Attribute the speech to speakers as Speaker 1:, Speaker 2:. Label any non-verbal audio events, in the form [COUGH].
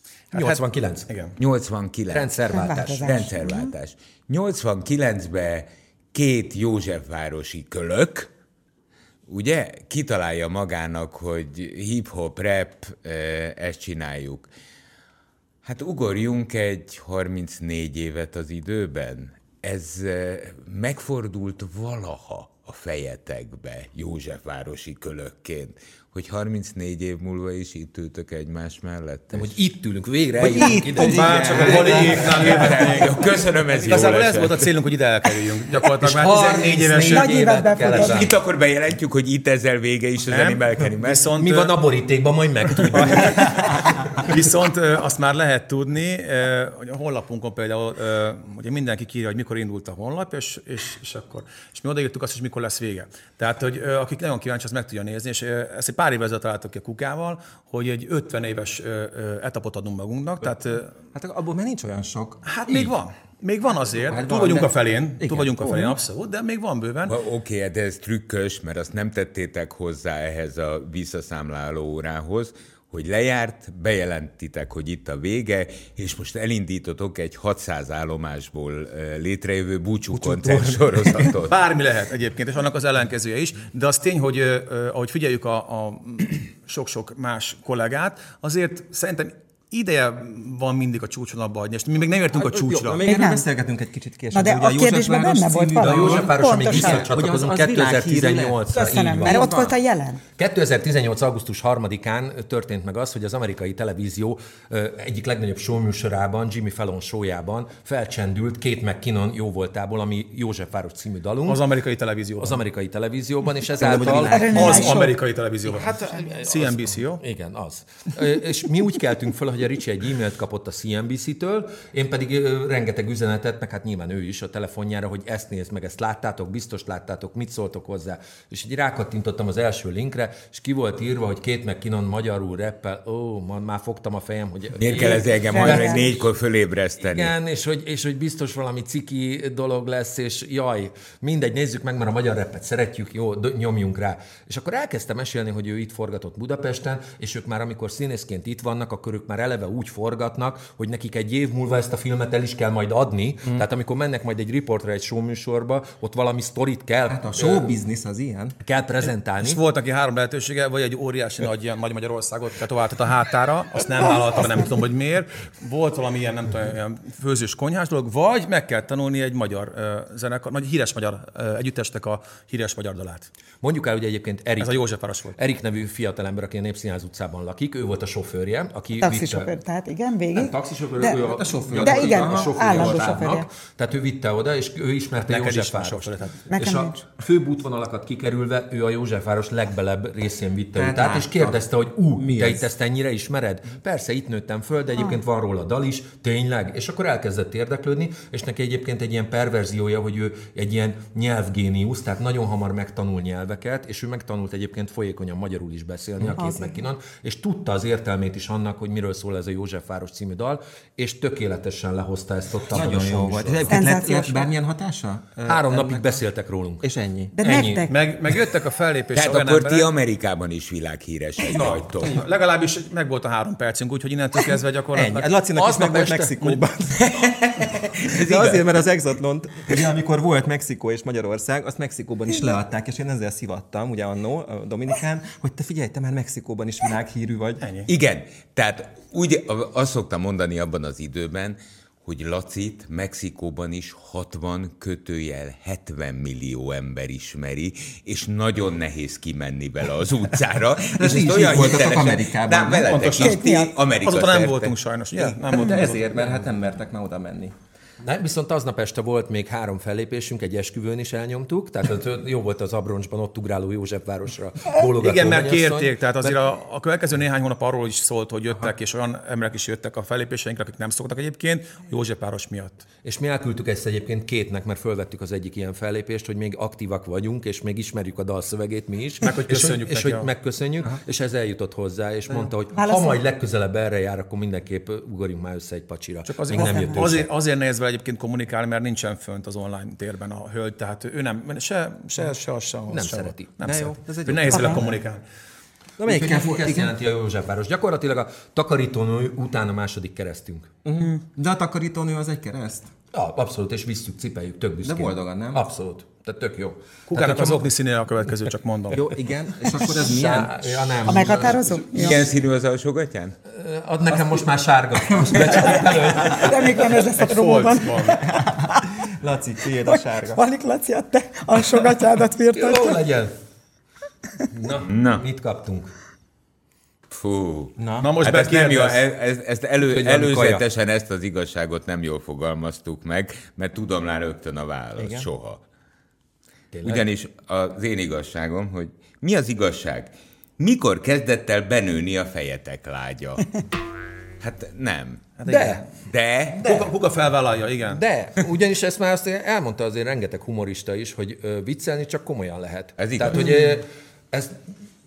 Speaker 1: Hát
Speaker 2: 89.
Speaker 1: igen.
Speaker 3: 89.
Speaker 2: Rendszerváltás.
Speaker 3: Rendszerváltás. 89-ben két Józsefvárosi kölök, ugye, kitalálja magának, hogy hip-hop, rap, eh, ezt csináljuk. Hát ugorjunk egy 34 évet az időben. Ez eh, megfordult valaha a fejetekbe Józsefvárosi kölökként, hogy 34 év múlva is itt ültök egymás mellett.
Speaker 2: Hogy itt ülünk, végre eljövünk ide.
Speaker 1: Már csak a baléjéknál
Speaker 3: Értem. Köszönöm, ez jó
Speaker 1: Igazából ez
Speaker 3: lesz.
Speaker 1: volt a célunk, hogy ide elkerüljünk. Gyakorlatilag
Speaker 2: És
Speaker 1: már 14 évesen.
Speaker 2: 34
Speaker 4: Nagy évet
Speaker 2: kellett
Speaker 4: befogadni.
Speaker 3: Itt akkor bejelentjük, hogy itt ezzel vége is az Animal Canimals.
Speaker 1: Viszont,
Speaker 2: Mi van a borítékban, majd megtudjuk.
Speaker 1: Viszont ö, azt már lehet tudni, ö, hogy a honlapunkon például ö, ugye mindenki írja, hogy mikor indult a honlap, és, és, és akkor. És mi odaírtuk azt, hogy mikor lesz vége. Tehát, hogy ö, akik nagyon kíváncsi, azt meg tudja nézni, és ö, ezt egy pár évvel ezelőtt találtuk ki a kukával, hogy egy 50 éves ö, ö, etapot adunk magunknak, tehát ö,
Speaker 5: Hát abból már nincs olyan sok.
Speaker 1: hát még van. Még van azért, túl
Speaker 5: van,
Speaker 1: vagyunk
Speaker 5: de-
Speaker 1: a felén, túl
Speaker 5: Igen.
Speaker 1: vagyunk a felén, abszolút, de még van bőven.
Speaker 3: Ha, Oké, okay, de ez trükkös, mert azt nem tettétek hozzá ehhez a visszaszámláló órához, hogy lejárt, bejelentitek, hogy itt a vége, és most elindítotok egy 600 állomásból ö, létrejövő búcsú koncert
Speaker 1: [LAUGHS]
Speaker 3: sorozatot.
Speaker 1: Bármi lehet egyébként, és annak az ellenkezője is, de az tény, hogy ö, ö, ahogy figyeljük a, a sok-sok más kollégát, azért szerintem ideje van mindig a csúcson abba hagyni, és Hát, mi még nem értünk a
Speaker 5: Jó,
Speaker 1: csúcsra.
Speaker 5: még erről
Speaker 4: nem.
Speaker 5: beszélgetünk egy kicsit
Speaker 4: Na
Speaker 5: később.
Speaker 4: de
Speaker 5: ugye
Speaker 4: a kérdésben
Speaker 5: Józsefváros
Speaker 4: benne volt
Speaker 5: című dal-
Speaker 2: A
Speaker 4: valami.
Speaker 2: Józsefváros, amíg
Speaker 4: Pontosan.
Speaker 2: visszacsatlakozunk
Speaker 5: Hogy az- az világhírű lett.
Speaker 2: 2018-ra.
Speaker 4: Köszönöm,
Speaker 2: így
Speaker 4: mert
Speaker 2: van.
Speaker 4: ott volt a jelen.
Speaker 2: 2018. augusztus 3-án történt meg az, hogy az amerikai televízió ö, egyik legnagyobb showműsorában, Jimmy Fallon showjában felcsendült két McKinnon jóvoltából, ami Józsefváros című dalunk.
Speaker 1: Az amerikai televízióban.
Speaker 2: az
Speaker 1: Az,
Speaker 2: amerikai televízióban, és ezáltal...
Speaker 4: Erről nem áll
Speaker 1: az
Speaker 4: szó.
Speaker 1: amerikai televízióban. Hát, CNBC, jó?
Speaker 2: Igen, az. Ö, És mi úgy keltünk föl, hogy a Ricsi egy e-mailt kapott a CNBC-től, én pedig ö, rengeteg üzenetet, meg hát nyilván ő is a telefonjára, hogy ezt nézd meg, ezt láttátok, biztos láttátok, mit szóltok hozzá. És így rákattintottam az első linkre, és ki volt írva, hogy két meg kinon magyarul reppel, ó, man, már fogtam a fejem, hogy...
Speaker 3: Miért kell ez engem majd
Speaker 4: Felvesz.
Speaker 3: meg négykor fölébreszteni?
Speaker 2: Igen, és hogy, és hogy biztos valami ciki dolog lesz, és jaj, mindegy, nézzük meg, mert a magyar repet szeretjük, jó, d- nyomjunk rá. És akkor elkezdtem mesélni, hogy ő itt forgatott Budapesten, és ők már amikor színészként itt vannak, akkor ők már eleve úgy forgatnak, hogy nekik egy év múlva ezt a filmet el is kell majd adni. Mm. Tehát amikor mennek majd egy riportra, egy showműsorba, ott valami sztorit kell,
Speaker 5: Hát a show business az ilyen.
Speaker 2: kell prezentálni.
Speaker 1: És volt neki három lehetősége, vagy egy óriási nagy, ilyen nagy Magyarországot tetováltat a hátára, azt nem vállalta, mert nem tudom, hogy miért. Volt valami ilyen, nem tudom, ilyen főzős konyhás dolog, vagy meg kell tanulni egy magyar uh, zenekar, nagy híres magyar uh, együttestek a híres magyar dalát.
Speaker 2: Mondjuk el, hogy egyébként Erik,
Speaker 1: Ez a Józsefváros volt.
Speaker 2: Erik nevű fiatalember, aki a Népszínház utcában lakik, ő volt a sofőrje, aki vitte-
Speaker 4: Taxisofőr, tehát igen, végig.
Speaker 1: Hát
Speaker 4: Nem
Speaker 2: taxisofőr,
Speaker 4: de,
Speaker 2: ő a, a sofőr.
Speaker 4: De igen,
Speaker 2: a sofőr
Speaker 4: állandó
Speaker 2: volt
Speaker 4: sofőrje.
Speaker 2: Ádámnak. Tehát ő vitte oda, és ő ismerte
Speaker 1: Neked is van
Speaker 2: Józsefvárost.
Speaker 1: sofőr, tehát.
Speaker 4: Nekem
Speaker 2: és a
Speaker 4: nincs.
Speaker 2: főbb útvonalakat kikerülve ő a Józsefváros legbelebb részén vitte őt át, és
Speaker 5: láttam.
Speaker 2: kérdezte, hogy ú, Mi te itt ezt ennyire ismered? Persze, itt nőttem föl, de egyébként van róla dal is, tényleg. És akkor elkezdett érdeklődni, és neki egyébként egy ilyen perverziója, hogy ő egy ilyen nyelvgéniusz, tehát nagyon hamar megtanul nyelveket, és ő megtanult egyébként folyékonyan magyarul is beszélni, a két megkinan, és tudta az értelmét is annak, hogy miről szól ez a Józsefváros című dal, és tökéletesen lehozta ezt ott abban a
Speaker 5: Nagyon jó volt. És
Speaker 2: volt.
Speaker 5: egyébként lett
Speaker 4: Szenzációs
Speaker 5: ilyen- bármilyen hatása?
Speaker 2: Három napig beszéltek rólunk.
Speaker 5: És ennyi.
Speaker 4: De
Speaker 2: Ennyi.
Speaker 4: nektek
Speaker 1: Meg, meg jöttek a fellépésre
Speaker 3: Tehát
Speaker 1: olyan
Speaker 3: akkor ti
Speaker 1: emberek,
Speaker 3: Amerikában is világhíresek vagytok.
Speaker 1: legalábbis meg volt a három percünk, úgyhogy innentől kezdve
Speaker 5: Ennyi. Hát
Speaker 1: gyakorlatilag...
Speaker 5: Lacinak is
Speaker 2: Aznap
Speaker 5: meg volt
Speaker 2: este-
Speaker 5: Mexikóban. [LAUGHS] De azért, mert az Exatlont, ugye amikor volt Mexikó és Magyarország, azt Mexikóban is leadták, és én ezzel szivattam, ugye annó, a Dominikán, hogy te figyelj, te már Mexikóban is világhírű vagy. Ennyi.
Speaker 3: Igen, tehát úgy azt szoktam mondani abban az időben, hogy Lacit Mexikóban is 60 kötőjel 70 millió ember ismeri, és nagyon nehéz kimenni vele az
Speaker 5: [LAUGHS]
Speaker 3: utcára. és
Speaker 5: ti is így voltatok Amerikában,
Speaker 3: Nem,
Speaker 5: nem?
Speaker 3: veletek
Speaker 1: Pontosan.
Speaker 3: is, ti Amerika
Speaker 1: Azóta nem
Speaker 3: szerte.
Speaker 1: voltunk sajnos. Ja, nem
Speaker 5: De
Speaker 1: voltunk
Speaker 5: ezért, mert hát nem mertek már oda menni.
Speaker 2: Nem, viszont aznap este volt még három fellépésünk, egy esküvőn is elnyomtuk, tehát ott [LAUGHS] jó volt az abroncsban ott ugráló Józsefvárosra bólogató
Speaker 1: [LAUGHS] Igen, mert
Speaker 2: mennyasszony.
Speaker 1: kérték, tehát azért a, a következő néhány hónap arról is szólt, hogy jöttek, és olyan emberek is jöttek a fellépéseinkre, akik nem szoktak egyébként, Józsefváros miatt.
Speaker 2: És mi elküldtük ezt egyébként kétnek, mert fölvettük az egyik ilyen fellépést, hogy még aktívak vagyunk, és még ismerjük a dalszövegét mi is.
Speaker 1: Meg, hogy
Speaker 2: és hogy,
Speaker 1: köszönjük
Speaker 2: és
Speaker 1: neki
Speaker 2: hogy
Speaker 1: a-
Speaker 2: megköszönjük, és ez eljutott hozzá, és mondta, hogy
Speaker 4: Válaszol?
Speaker 2: ha majd legközelebb erre jár, akkor mindenképp ugorjunk már össze egy pacsira. Csak
Speaker 1: Azért,
Speaker 2: még nem jött össze.
Speaker 1: azért, azért nehéz vele egyébként kommunikálni, mert nincsen fönt az online térben a hölgy, tehát ő nem, se, se, se, se, se
Speaker 2: Nem szereti.
Speaker 1: Nem
Speaker 2: De
Speaker 1: szereti. Jó, nehéz vele kommunikálni.
Speaker 2: Na, melyik nekünk ezt jelenti a Józsefváros. Gyakorlatilag a takarítónő után a második keresztünk.
Speaker 5: De a takarítónő az egy kereszt.
Speaker 2: Ja, abszolút, és visszük, cipeljük, tök büszkén.
Speaker 5: boldogan, nem?
Speaker 2: Abszolút. Tehát tök jó.
Speaker 1: Kukának az okni színél a következő, csak mondom.
Speaker 5: Jó, igen. És akkor ez milyen?
Speaker 2: Sá- Ja, nem.
Speaker 4: A meghatározó? Jó.
Speaker 3: Milyen színű az alsógatyán?
Speaker 2: Ad nekem most már sárga. Most
Speaker 4: Reméljük nem ez lesz a promóban.
Speaker 1: Volkswagen.
Speaker 5: Laci, tiéd a sárga.
Speaker 4: Valik Laci,
Speaker 5: hát
Speaker 4: a te alsogatyádat
Speaker 2: jó
Speaker 4: virtatja.
Speaker 2: legyen. Na, Na, mit kaptunk?
Speaker 3: Fú.
Speaker 1: Na most
Speaker 3: Hát ezt, nem jó,
Speaker 1: bekérdez.
Speaker 3: ez, ez, ezt elő,
Speaker 2: Hogy van
Speaker 3: előzetesen ezt az igazságot nem jól fogalmaztuk meg, mert tudom rá rögtön a választ. Igen. Soha.
Speaker 2: Tényleg?
Speaker 3: Ugyanis az én igazságom, hogy mi az igazság? Mikor kezdett el benőni a fejetek [LAUGHS] lágya? Hát nem.
Speaker 1: De.
Speaker 3: De,
Speaker 1: Kuka, Kuka felvállalja, igen.
Speaker 2: De, ugyanis ezt már azt elmondta azért rengeteg humorista is, hogy ö, viccelni csak komolyan lehet.
Speaker 3: Ez igaz.
Speaker 2: Tehát, hogy ö, ez,